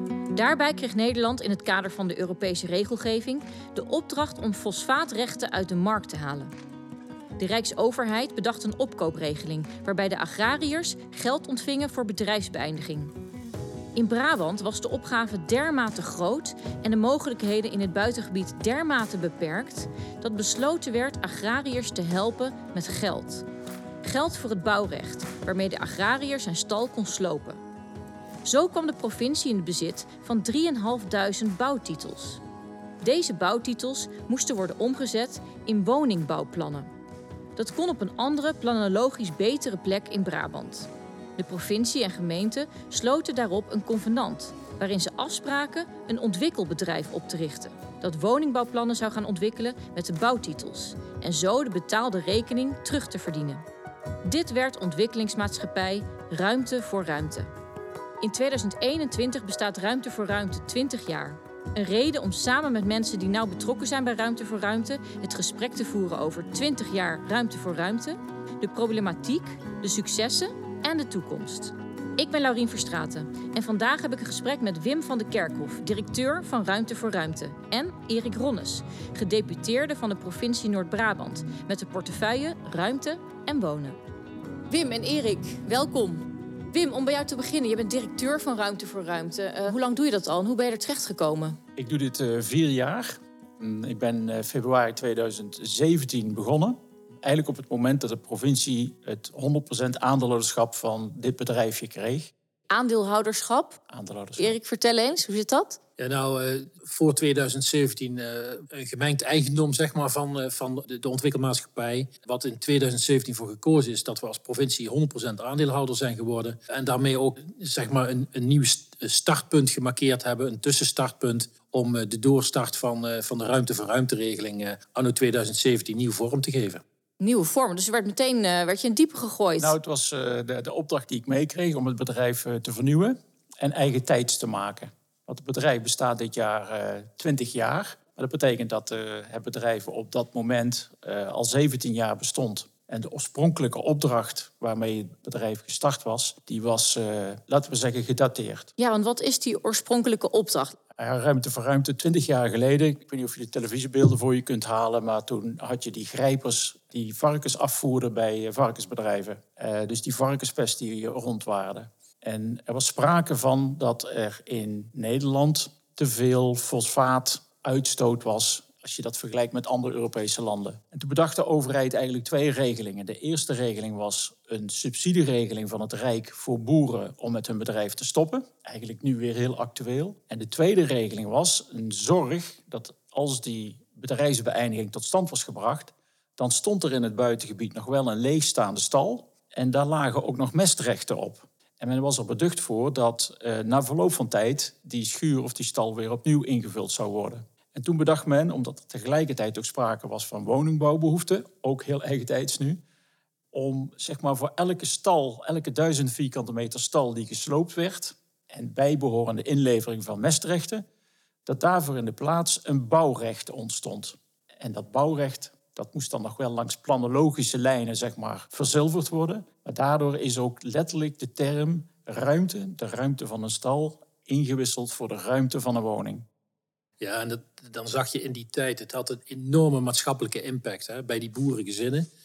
Daarbij kreeg Nederland in het kader van de Europese regelgeving de opdracht om fosfaatrechten uit de markt te halen. De Rijksoverheid bedacht een opkoopregeling waarbij de agrariërs geld ontvingen voor bedrijfsbeëindiging. In Brabant was de opgave dermate groot en de mogelijkheden in het buitengebied dermate beperkt dat besloten werd agrariërs te helpen met geld. Geld voor het bouwrecht, waarmee de agrariër zijn stal kon slopen. Zo kwam de provincie in het bezit van 3.500 bouwtitels. Deze bouwtitels moesten worden omgezet in woningbouwplannen. Dat kon op een andere, planologisch betere plek in Brabant. De provincie en gemeente sloten daarop een convenant, waarin ze afspraken een ontwikkelbedrijf op te richten. Dat woningbouwplannen zou gaan ontwikkelen met de bouwtitels en zo de betaalde rekening terug te verdienen. Dit werd ontwikkelingsmaatschappij Ruimte voor Ruimte. In 2021 bestaat Ruimte voor Ruimte 20 jaar. Een reden om samen met mensen die nauw betrokken zijn bij Ruimte voor Ruimte het gesprek te voeren over 20 jaar Ruimte voor Ruimte, de problematiek, de successen en de toekomst. Ik ben Laurien Verstraten en vandaag heb ik een gesprek met Wim van de Kerkhof, directeur van Ruimte voor Ruimte, en Erik Ronnes, gedeputeerde van de provincie Noord-Brabant met de portefeuille Ruimte en Wonen. Wim en Erik, welkom. Wim, om bij jou te beginnen, je bent directeur van Ruimte voor Ruimte. Uh, hoe lang doe je dat al en hoe ben je er terecht gekomen? Ik doe dit uh, vier jaar. Ik ben uh, februari 2017 begonnen. Eigenlijk op het moment dat de provincie het 100% aandeelhouderschap van dit bedrijfje kreeg. Aandeelhouderschap? Aandeelhouderschap. Erik, vertel eens, hoe zit dat? Ja, nou, uh, voor 2017 uh, een gemengd eigendom zeg maar, van, uh, van de, de, ontwikkelmaatschappij. Wat in 2017 voor gekozen is dat we als provincie 100% aandeelhouder zijn geworden. En daarmee ook zeg maar, een, een nieuw startpunt gemarkeerd hebben, een tussenstartpunt. Om de doorstart van, van de ruimte voor ruimteregeling anno 2017 nieuw vorm te geven nieuwe vorm. Dus er werd meteen uh, werd je in diepe gegooid. Nou, het was uh, de, de, opdracht die ik meekreeg om het bedrijf uh, te vernieuwen en eigen tijds te maken. Want het bedrijf bestaat dit jaar 20 jaar. Maar dat betekent dat het bedrijf op dat moment al 17 jaar bestond. En de oorspronkelijke opdracht waarmee het bedrijf gestart was, die was, laten we zeggen, gedateerd. Ja, want wat is die oorspronkelijke opdracht? Ruimte voor ruimte, 20 jaar geleden. Ik weet niet of je de televisiebeelden voor je kunt halen, maar toen had je die grijpers die varkens afvoerden bij varkensbedrijven. Uh, dus die varkenspest die rondwaarden. En er was sprake van dat er in Nederland te veel fosfaatuitstoot was als je dat vergelijkt met andere Europese landen. En toen bedacht de overheid eigenlijk twee regelingen. De eerste regeling was een subsidieregeling van het Rijk voor boeren om met hun bedrijf te stoppen. Eigenlijk nu weer heel actueel. En de tweede regeling was een zorg dat als die bedrijfsbeëindiging tot stand was gebracht, dan stond er in het buitengebied nog wel een leegstaande stal. En daar lagen ook nog mestrechten op. En men was er beducht voor dat eh, na verloop van tijd die schuur of die stal weer opnieuw ingevuld zou worden. En toen bedacht men, omdat er tegelijkertijd ook sprake was van woningbouwbehoeften, ook heel eigentijds nu, om zeg maar voor elke stal, elke duizend vierkante meter stal die gesloopt werd en bijbehorende inlevering van mestrechten, dat daarvoor in de plaats een bouwrecht ontstond. En dat bouwrecht dat moest dan nog wel langs planologische lijnen zeg maar, verzilverd worden. Maar daardoor is ook letterlijk de term ruimte, de ruimte van een stal, ingewisseld voor de ruimte van een woning. Ja, en dan zag je in die tijd, het had een enorme maatschappelijke impact hè, bij die boerengezinnen.